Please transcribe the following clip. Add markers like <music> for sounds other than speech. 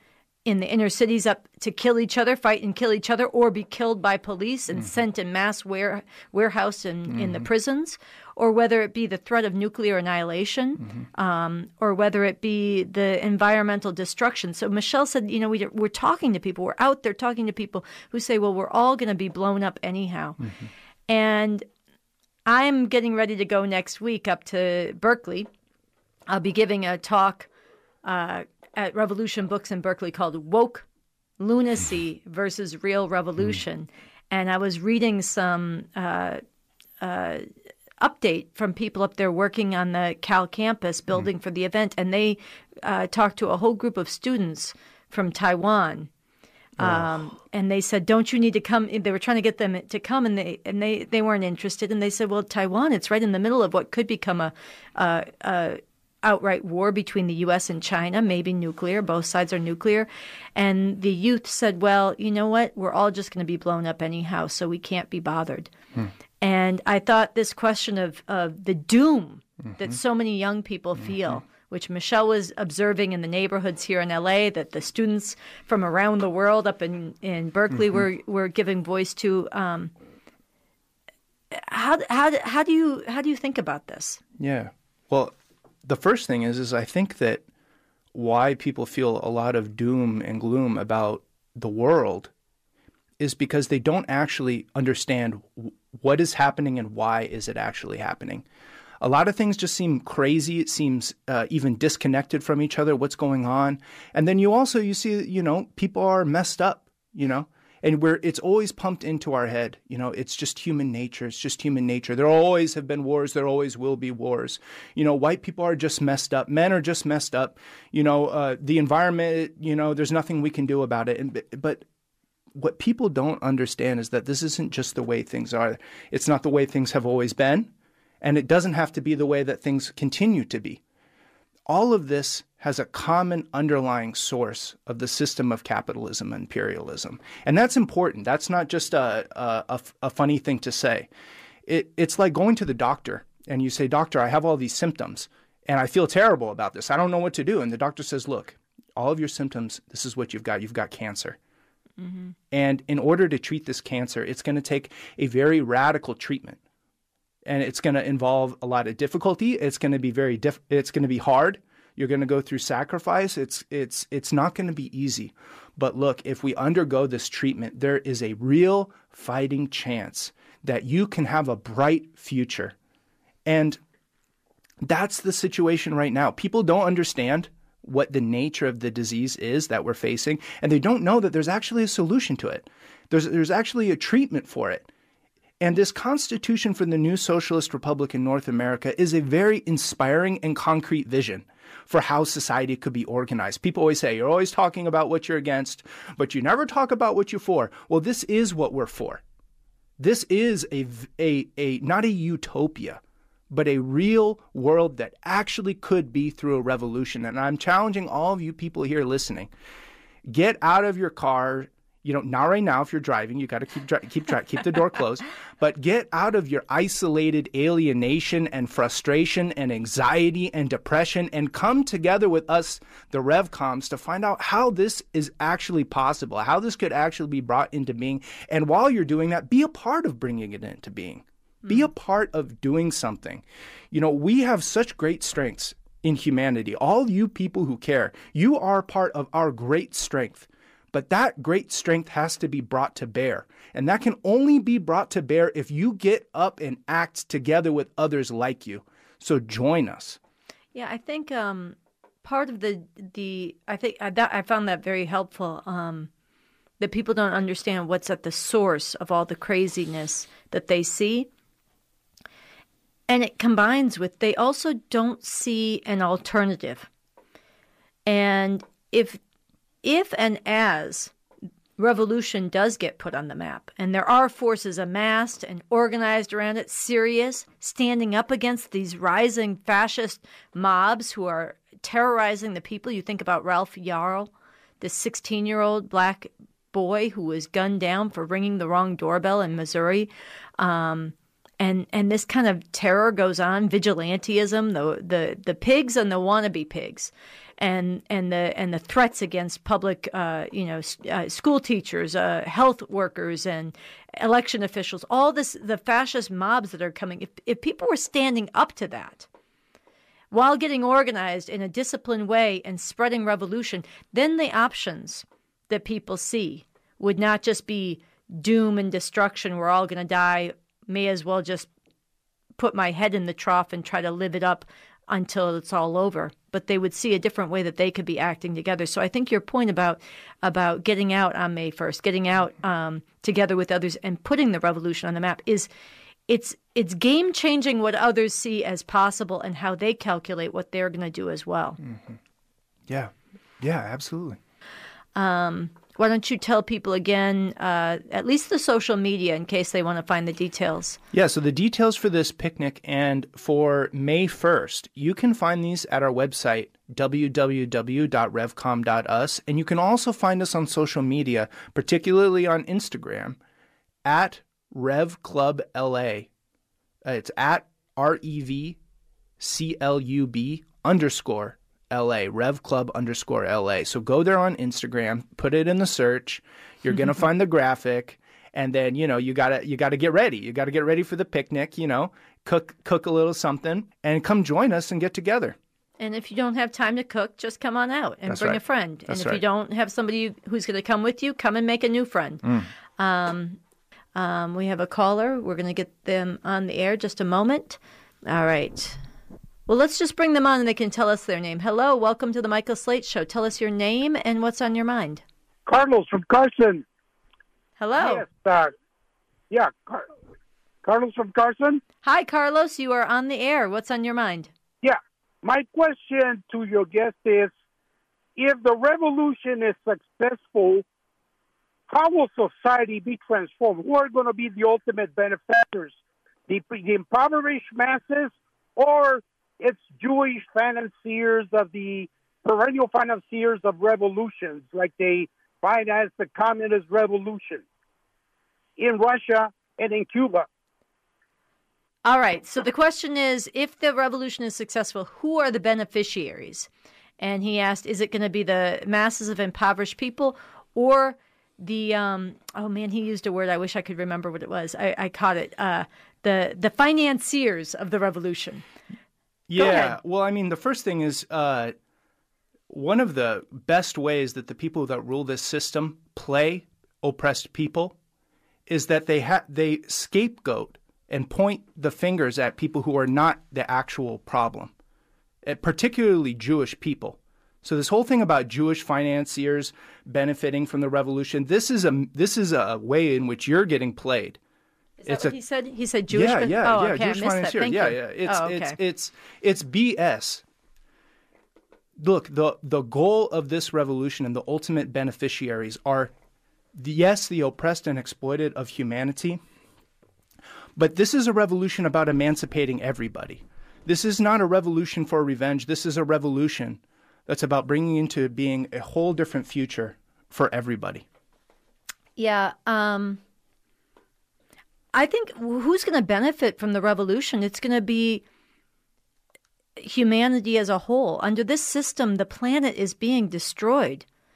in the inner cities up to kill each other, fight and kill each other, or be killed by police and mm-hmm. sent in mass ware, warehouse in, mm-hmm. in the mm-hmm. prisons, or whether it be the threat of nuclear annihilation, mm-hmm. um, or whether it be the environmental destruction. So Michelle said, you know, we, we're talking to people, we're out there talking to people who say, well, we're all going to be blown up anyhow. Mm-hmm. And I'm getting ready to go next week up to Berkeley. I'll be giving a talk uh, at Revolution Books in Berkeley called Woke Lunacy versus Real Revolution. And I was reading some uh, uh, update from people up there working on the Cal campus building mm. for the event. And they uh, talked to a whole group of students from Taiwan. Um, and they said, "Don't you need to come?" They were trying to get them to come, and they and they they weren't interested. And they said, "Well, Taiwan, it's right in the middle of what could become a, a, a outright war between the U.S. and China, maybe nuclear. Both sides are nuclear." And the youth said, "Well, you know what? We're all just going to be blown up anyhow, so we can't be bothered." Hmm. And I thought this question of of the doom that mm-hmm. so many young people feel mm-hmm. Which Michelle was observing in the neighborhoods here in LA, that the students from around the world up in, in Berkeley were, were giving voice to. Um, how, how, how, do you, how do you think about this? Yeah. Well, the first thing is is I think that why people feel a lot of doom and gloom about the world is because they don't actually understand what is happening and why is it actually happening. A lot of things just seem crazy. It seems uh, even disconnected from each other. What's going on? And then you also you see you know people are messed up. You know, and where it's always pumped into our head. You know, it's just human nature. It's just human nature. There always have been wars. There always will be wars. You know, white people are just messed up. Men are just messed up. You know, uh, the environment. You know, there's nothing we can do about it. And but what people don't understand is that this isn't just the way things are. It's not the way things have always been, and it doesn't have to be the way that things continue to be. All of this has a common underlying source of the system of capitalism and imperialism. And that's important. That's not just a, a, a funny thing to say. It, it's like going to the doctor and you say, Doctor, I have all these symptoms and I feel terrible about this. I don't know what to do. And the doctor says, Look, all of your symptoms, this is what you've got. You've got cancer. Mm-hmm. And in order to treat this cancer, it's going to take a very radical treatment. And it's going to involve a lot of difficulty. It's going to be very diff- it's going to be hard. You're going to go through sacrifice. It's it's it's not going to be easy. But look, if we undergo this treatment, there is a real fighting chance that you can have a bright future. And that's the situation right now. People don't understand what the nature of the disease is that we're facing, and they don't know that there's actually a solution to it. There's, there's actually a treatment for it. And this Constitution for the new Socialist Republic in North America is a very inspiring and concrete vision for how society could be organized. People always say, you're always talking about what you're against, but you never talk about what you're for. Well, this is what we're for. This is a, a, a not a utopia, but a real world that actually could be through a revolution. And I'm challenging all of you people here listening. Get out of your car. You know, not right now if you're driving, you got to keep dri- keep dri- keep the door closed. <laughs> But get out of your isolated alienation and frustration and anxiety and depression and come together with us, the RevComs, to find out how this is actually possible, how this could actually be brought into being. And while you're doing that, be a part of bringing it into being. Be hmm. a part of doing something. You know, we have such great strengths in humanity. All you people who care, you are part of our great strength. But that great strength has to be brought to bear. And that can only be brought to bear if you get up and act together with others like you. So join us. Yeah, I think um, part of the the I think I, that I found that very helpful. Um, that people don't understand what's at the source of all the craziness that they see, and it combines with they also don't see an alternative. And if if and as revolution does get put on the map and there are forces amassed and organized around it serious standing up against these rising fascist mobs who are terrorizing the people you think about Ralph Yarl the 16-year-old black boy who was gunned down for ringing the wrong doorbell in Missouri um, and and this kind of terror goes on vigilantism the the the pigs and the wannabe pigs and and the and the threats against public uh, you know uh, school teachers uh, health workers and election officials all this the fascist mobs that are coming. If if people were standing up to that while getting organized in a disciplined way and spreading revolution then the options that people see would not just be doom and destruction we're all going to die may as well just put my head in the trough and try to live it up until it's all over but they would see a different way that they could be acting together so i think your point about about getting out on may 1st getting out um, together with others and putting the revolution on the map is it's it's game changing what others see as possible and how they calculate what they're going to do as well Yeah. Yeah, absolutely. Um, why don't you tell people again, uh, at least the social media, in case they want to find the details? Yeah, so the details for this picnic and for May 1st, you can find these at our website, www.revcom.us. And you can also find us on social media, particularly on Instagram, at Rev Club LA. Uh, it's at R E V C L U B underscore LA, Rev Club underscore LA. So go there on Instagram, put it in the search. You're gonna <laughs> find the graphic, and then you know you gotta you gotta get ready. You gotta get ready for the picnic. You know, cook cook a little something, and come join us and get together. And if you don't have time to cook, just come on out and That's bring right. a friend. That's and if you don't have somebody who's going to come with you, come and make a new friend. Mm. Um, um, we have a caller. We're going to get them on the air just a moment. All right. Well, let's just bring them on and they can tell us their name. Hello, welcome to the Michael Slate Show. Tell us your name and what's on your mind. Carlos from Carson. Hello. Yes, uh, yeah, Car- Carlos from Carson. Hi, Carlos. You are on the air. What's on your mind? Yeah, my question to your guest is: If the revolution is successful, how will society be transformed? Who are going to be the ultimate benefactors? The, the impoverished masses, or it's Jewish financiers of the perennial financiers of revolutions, like they finance the communist revolution in Russia and in Cuba? All right. So the question is if the revolution is successful, who are the beneficiaries? And he asked, is it going to be the masses of impoverished people or the, um, oh man, he used a word. I wish I could remember what it was. I, I caught it. Uh, the, the financiers of the revolution. Yeah. Well, I mean, the first thing is uh, one of the best ways that the people that rule this system play oppressed people is that they ha- they scapegoat and point the fingers at people who are not the actual problem, uh, particularly Jewish people. So this whole thing about Jewish financiers benefiting from the revolution, this is a this is a way in which you're getting played. Is that It's what a- he said? He said Jewish. Yeah, yeah, oh, yeah. okay. Jewish I missed that. Thank yeah, you. yeah. It's oh, okay. it's it's it's BS. Look, the the goal of this revolution and the ultimate beneficiaries are, the, yes, the oppressed and exploited of humanity. But this is a revolution about emancipating everybody. This is not a revolution for revenge. This is a revolution that's about bringing into being a whole different future for everybody. Yeah. Um, I think who's going to benefit from the revolution? It's going to be humanity as a whole. Under this system, the planet is being destroyed.